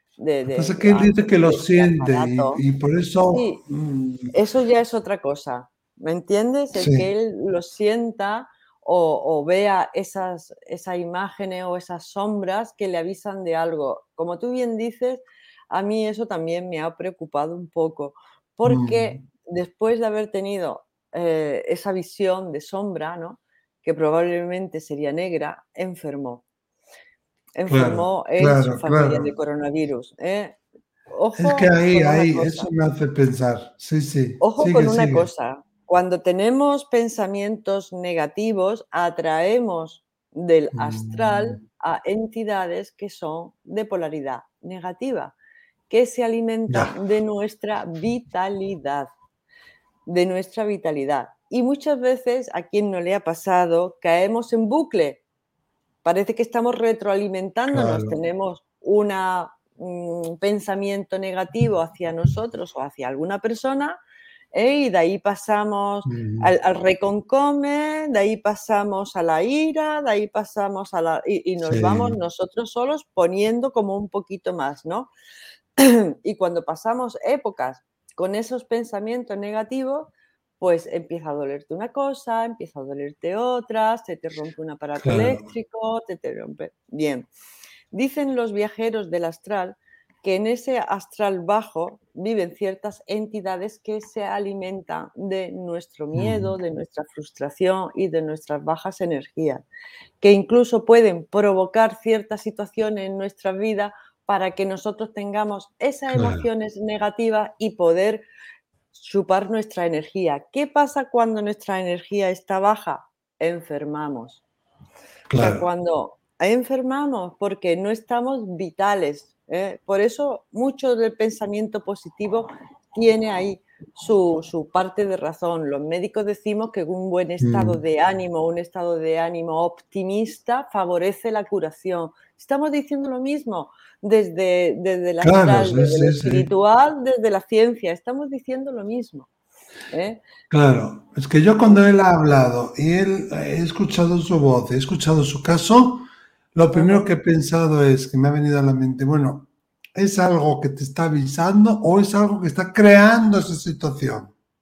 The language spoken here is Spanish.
de, de que que lo siente y, por eso... Mm. Eso ya es otra cosa. ¿Me entiendes? El que él lo sienta o, vea esas, esas imágenes o esas sombras que le avisan de algo. Como tú bien dices, a mí eso también me ha preocupado un poco, porque mm. después de haber tenido eh, esa visión de sombra, ¿no? Que probablemente sería negra, enfermó. Enfermó en su familia de coronavirus. ¿eh? es que ahí, ahí, eso me hace pensar. Sí, sí. Ojo con una cosa. Cuando tenemos pensamientos negativos, atraemos del astral mm. a entidades que son de polaridad negativa, que se alimenta de nuestra vitalidad, de nuestra vitalidad. Y muchas veces, a quien no le ha pasado, caemos en bucle. Parece que estamos retroalimentándonos, tenemos una, un pensamiento negativo hacia nosotros o hacia alguna persona ¿eh? y de ahí pasamos al, reconcome, de ahí pasamos a la ira, de ahí pasamos a la... y, nos vamos nosotros solos poniendo como un poquito más, ¿no? y cuando pasamos épocas con esos pensamientos negativos, pues empieza a dolerte una cosa, empieza a dolerte otra, se te rompe un aparato eléctrico, te, te rompe... Bien. Dicen los viajeros del astral que en ese astral bajo viven ciertas entidades que se alimentan de nuestro miedo, de nuestra frustración y de nuestras bajas energías, que incluso pueden provocar ciertas situaciones en nuestra vida para que nosotros tengamos esas emociones negativas y poder chupar nuestra energía. ¿Qué pasa cuando nuestra energía está baja? Enfermamos. O sea, cuando enfermamos porque no estamos vitales, ¿eh? Por eso mucho del pensamiento positivo tiene ahí su, parte de razón. Los médicos decimos que un buen estado mm. de ánimo, un estado de ánimo optimista favorece la curación. Estamos diciendo lo mismo desde, desde la desde espiritual, desde la ciencia. Estamos diciendo lo mismo. ¿eh? Claro, es que yo cuando él ha hablado y él he escuchado su voz, he escuchado su caso, lo primero que he pensado es que me ha venido a la mente, bueno, ¿es algo que te está avisando o es algo que está creando esa situación?